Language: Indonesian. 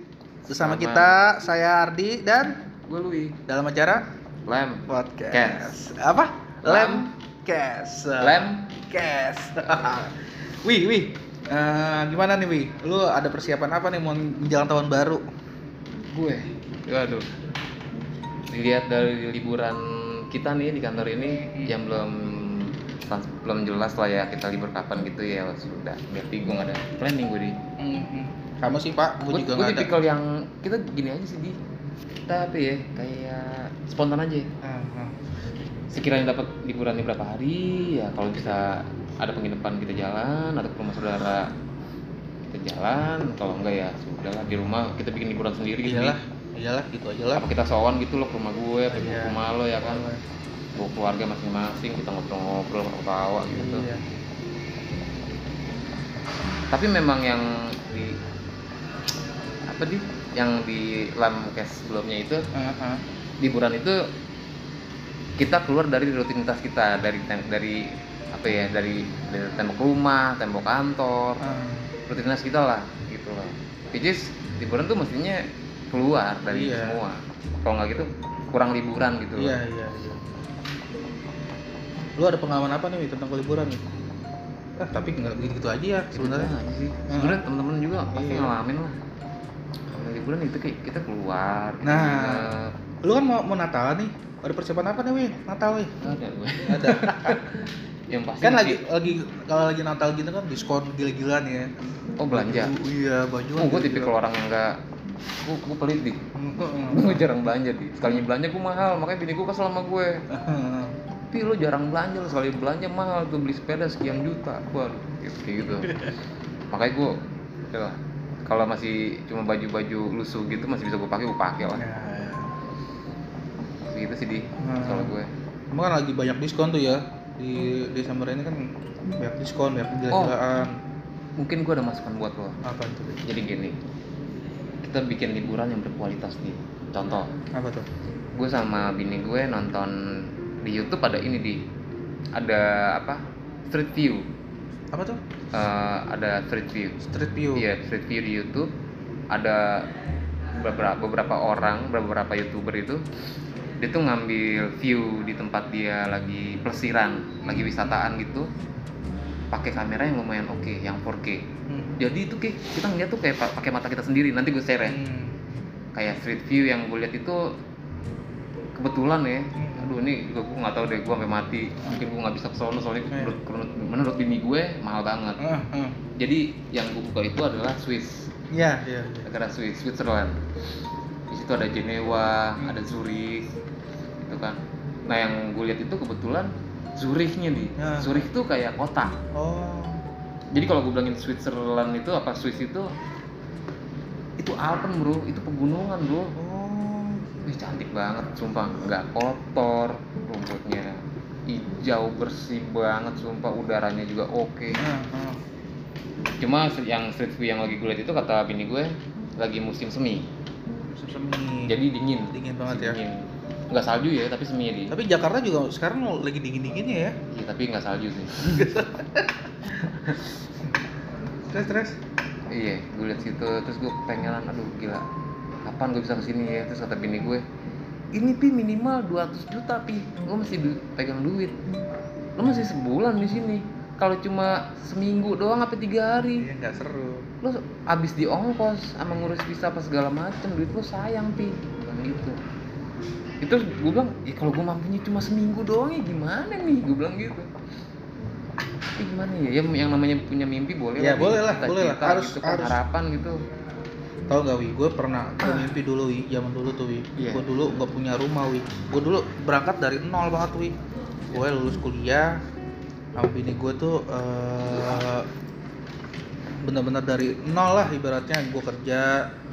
Bersama Selamat. kita, saya Ardi dan Gue Lui dalam acara Lem podcast. Apa? Lem. Lemcast. Lem Lemcast. wih, wih. Eh, gimana nih, Wi? Lu ada persiapan apa nih mau menjelang tahun baru? Gue Waduh Dilihat dari liburan kita nih di kantor ini Yang belum trans- belum jelas lah ya kita libur kapan gitu ya sudah berarti gue nggak ada planning gue di Kamu sih, Pak. Gue juga gue nggak ada. tipikal yang kita gini aja sih di kita apa ya kayak spontan aja Ah, sekiranya dapat liburannya berapa hari ya kalau bisa ada penginapan kita jalan atau ke rumah saudara kita jalan kalau enggak ya sudahlah di rumah kita bikin liburan sendiri gitu Iyalah, Bi. iyalah gitu aja lah. apa kita sowan gitu loh ke rumah gue atau ke Iya. rumah lo ya kan bawa keluarga masing-masing kita ngobrol-ngobrol ketawa gitu Iya. tapi memang yang di apa di yang di lamkes sebelumnya itu Aha. liburan itu kita keluar dari rutinitas kita dari tem- dari apa ya dari, dari tembok rumah tembok kantor Ah. rutinitas kita lah gitu lah which is liburan tuh mestinya keluar dari Iya. semua kalau nggak gitu kurang liburan gitu Iya, iya, iya. Lu ada pengalaman apa nih Wi, tentang liburan nih? Ah, tapi nggak gitu-gitu aja ya sebenarnya sebenarnya. sih Iya. sebenarnya temen-temen juga pasti Iya. ngalamin lah Kalau liburan itu kayak kita keluar kita Nah. nginep. Lu kan mau, mau Natal nih. Ada persiapan apa nih, Wi? Natal, Wi? Nggak ada gue Ada. yang pasti kan sih- lagi lagi kalau lagi Natal gitu kan diskon gila-gilaan ya. oh belanja Baju- Iya, baju. oh gue tipikal orang yang nggak gue gue pelit nih gue jarang belanja di sekalinya belanja gue mahal makanya bini gue kesel sama gue tapi lo jarang belanja lo sekali belanja mahal tuh beli sepeda sekian juta waduh gitu, kayak gitu makanya gue ya lah, kalau masih cuma baju-baju lusuh gitu masih bisa gue pakai gue pakai lah Iya. gitu sih di Hmm. kalau gue Emang kan lagi banyak diskon tuh ya di Desember ini kan banyak diskon, banyak Oh. gila-gilaan. mungkin gue ada masukan buat lo Apa tuh? Wi? jadi gini kita bikin liburan yang berkualitas nih contoh Apa tuh? gue sama bini gue nonton di YouTube ada ini di ada apa street view Apa tuh? Eh, ada street view Street view. Iya, street view di YouTube ada beberapa beberapa orang, beberapa youtuber itu dia tuh ngambil view di tempat dia lagi pelesiran, lagi wisataan gitu pakai kamera yang lumayan oke, yang 4K. Hmm. Jadi itu kayak kita ngeliat tuh kayak pa- pakai mata kita sendiri. Nanti gue share ya. Hmm. Kayak street view yang gue lihat itu kebetulan ya. Aduh ini gue gue nggak tahu deh gue sampai mati. Mungkin gue nggak bisa kesono soalnya Iya. menurut, menurut, menurut bini gue mahal banget. Ah, ah. Jadi yang gue buka itu adalah Swiss, Iya, iya, iya. negara Swiss, Switzerland. Di situ ada Jenewa, Hmm. ada Zurich, gitu kan. Nah yang gue lihat itu kebetulan Zurichnya nih. Ya. Zurich tuh kayak kota. Oh. Jadi kalau gue bilangin Switzerland itu apa Swiss itu itu Alpen bro, itu pegunungan bro. Oh. Wih cantik banget, sumpah nggak kotor, rumputnya hijau bersih banget, sumpah udaranya juga oke. Ah, ah. cuma se- yang street view yang lagi gue lihat itu kata bini gue lagi musim semi Semi. jadi dingin dingin banget ya. dingin nggak salju ya tapi semi ya di Tapi Jakarta juga sekarang lagi dingin-dinginnya ya. Iya, tapi nggak salju sih Terus terus. iya gue lihat situ terus gue pengenan aduh gila kapan gue bisa kesini ya terus kata bini gue ini pi minimal 200 juta pi lo masih du- pegang duit lo masih sebulan di sini kalau cuma seminggu doang apa tiga hari Iya, nggak seru. lo abis di ongkos sama ngurus visa apa segala macem duit lo sayang pi bilang gitu itu gue bilang ya kalau gue mampunya cuma seminggu doang ya gimana nih gue bilang gitu ya gimana ya yang, yang namanya punya mimpi boleh Ya, Pi. boleh lah, boleh lah. Cita-cita Harus- gitu kan, harus. harapan gitu Tahu nggak Wi? Gue pernah gue mimpi dulu Wi, zaman dulu tuh Wi. Ah. Iya. Gue dulu nggak punya rumah Wi. Gue dulu berangkat dari nol banget Wi. Gue lulus kuliah. Sama bini gue tuh eh, bener-bener dari nol lah ibaratnya gue kerja